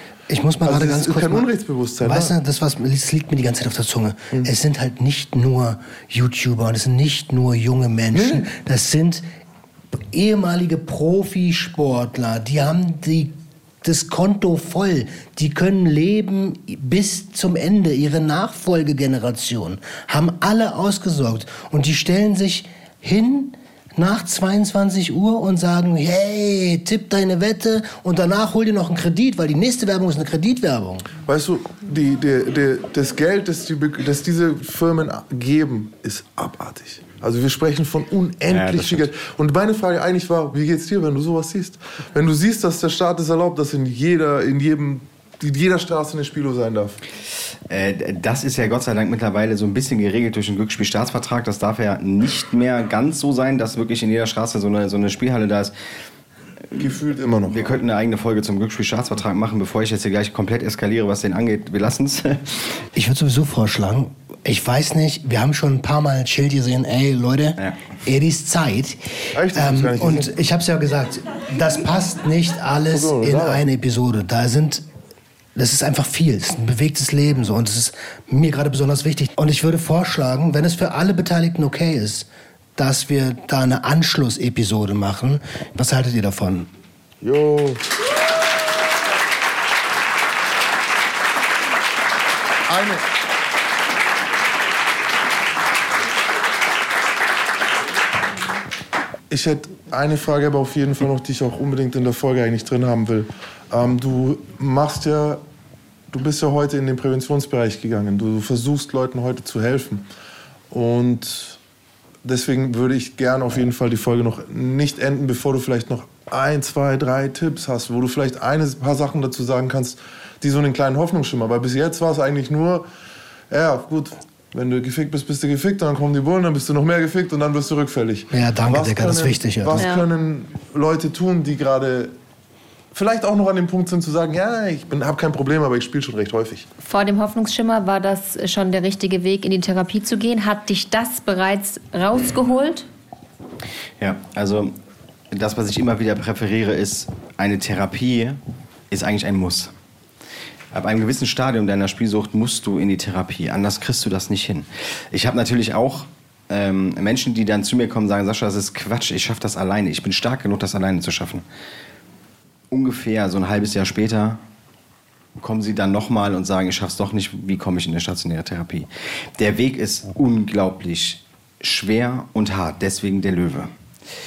Ich muss mal Also gerade ganz ist kurz. kein mal- Unrechtsbewusstsein, Weißt ne? du, das, was, das liegt mir die ganze Zeit auf der Zunge. Es sind halt nicht nur YouTuber und es sind nicht nur junge Menschen. Das sind ehemalige Profisportler. Die haben die, das Konto voll. Die können leben bis zum Ende. Ihre Nachfolgegeneration haben alle ausgesorgt. Und die stellen sich hin nach 22 Uhr und sagen, hey, tipp deine Wette und danach hol dir noch einen Kredit, weil die nächste Werbung ist eine Kreditwerbung. Weißt du, die, die, die, das Geld, das, das diese Firmen geben, ist abartig. Also wir sprechen von Ja, unendlich das viel Geld. Und meine Frage eigentlich war, wie geht's dir, wenn du sowas siehst? Wenn du siehst, dass der Staat es erlaubt, dass in jeder, in jedem, in jeder Straße eine Spielo sein darf. Äh, Das ist ja Gott sei Dank mittlerweile so ein bisschen geregelt durch den Glücksspielstaatsvertrag. Das darf ja nicht mehr ganz so sein, dass wirklich in jeder Straße so eine, so eine Spielhalle da ist. Gefühlt immer noch. Wir könnten eine eigene Folge zum Glücksspielstaatsvertrag machen, bevor ich jetzt hier gleich komplett eskaliere, was den angeht. Wir lassen es. Ich würde sowieso vorschlagen, ich weiß nicht, wir haben schon ein paar Mal ein Schild gesehen, ey Leute, Ja. es ist Zeit. Echt? Nicht und ich habe es ja gesagt, das passt nicht alles So, in eine Episode. Da sind, das ist einfach viel, es ist ein bewegtes Leben so und es ist mir gerade besonders wichtig. Und ich würde vorschlagen, wenn es für alle Beteiligten okay ist, dass wir da eine Anschlussepisode machen. Was haltet ihr davon? Jo. Eine. Ich hätte eine Frage aber auf jeden Fall noch, die ich auch unbedingt in der Folge eigentlich drin haben will. Ähm, du machst ja, du bist ja heute in den Präventionsbereich gegangen. Du versuchst Leuten heute zu helfen. Und deswegen würde ich gerne auf jeden Fall die Folge noch nicht enden, bevor du vielleicht noch ein, zwei, drei Tipps hast, wo du vielleicht ein paar Sachen dazu sagen kannst, die so einen kleinen Hoffnungsschimmer. Weil bis jetzt war es eigentlich nur, ja gut, wenn du gefickt bist, bist du gefickt, dann kommen die Bullen, dann bist du noch mehr gefickt und dann wirst du rückfällig. Ja, danke, Dicker, das ist wichtig, ja. Was Ja. können Leute tun, die gerade vielleicht auch noch an dem Punkt sind zu sagen, ja, ich habe kein Problem, aber ich spiele schon recht häufig. Vor dem Hoffnungsschimmer war das schon der richtige Weg, in die Therapie zu gehen. Hat dich das bereits rausgeholt? Ja, also das, was ich immer wieder präferiere, ist, eine Therapie ist eigentlich ein Muss. Ab einem gewissen Stadium deiner Spielsucht musst du in die Therapie, anders kriegst du das nicht hin. Ich habe natürlich auch ähm, Menschen, die dann zu mir kommen und sagen, Sascha, das ist Quatsch, ich schaffe das alleine, ich bin stark genug, das alleine zu schaffen. Ungefähr so ein halbes Jahr später kommen sie dann nochmal und sagen, ich schaff's doch nicht, wie komme ich in eine stationäre Therapie? Der Weg ist unglaublich schwer und hart, deswegen der Löwe.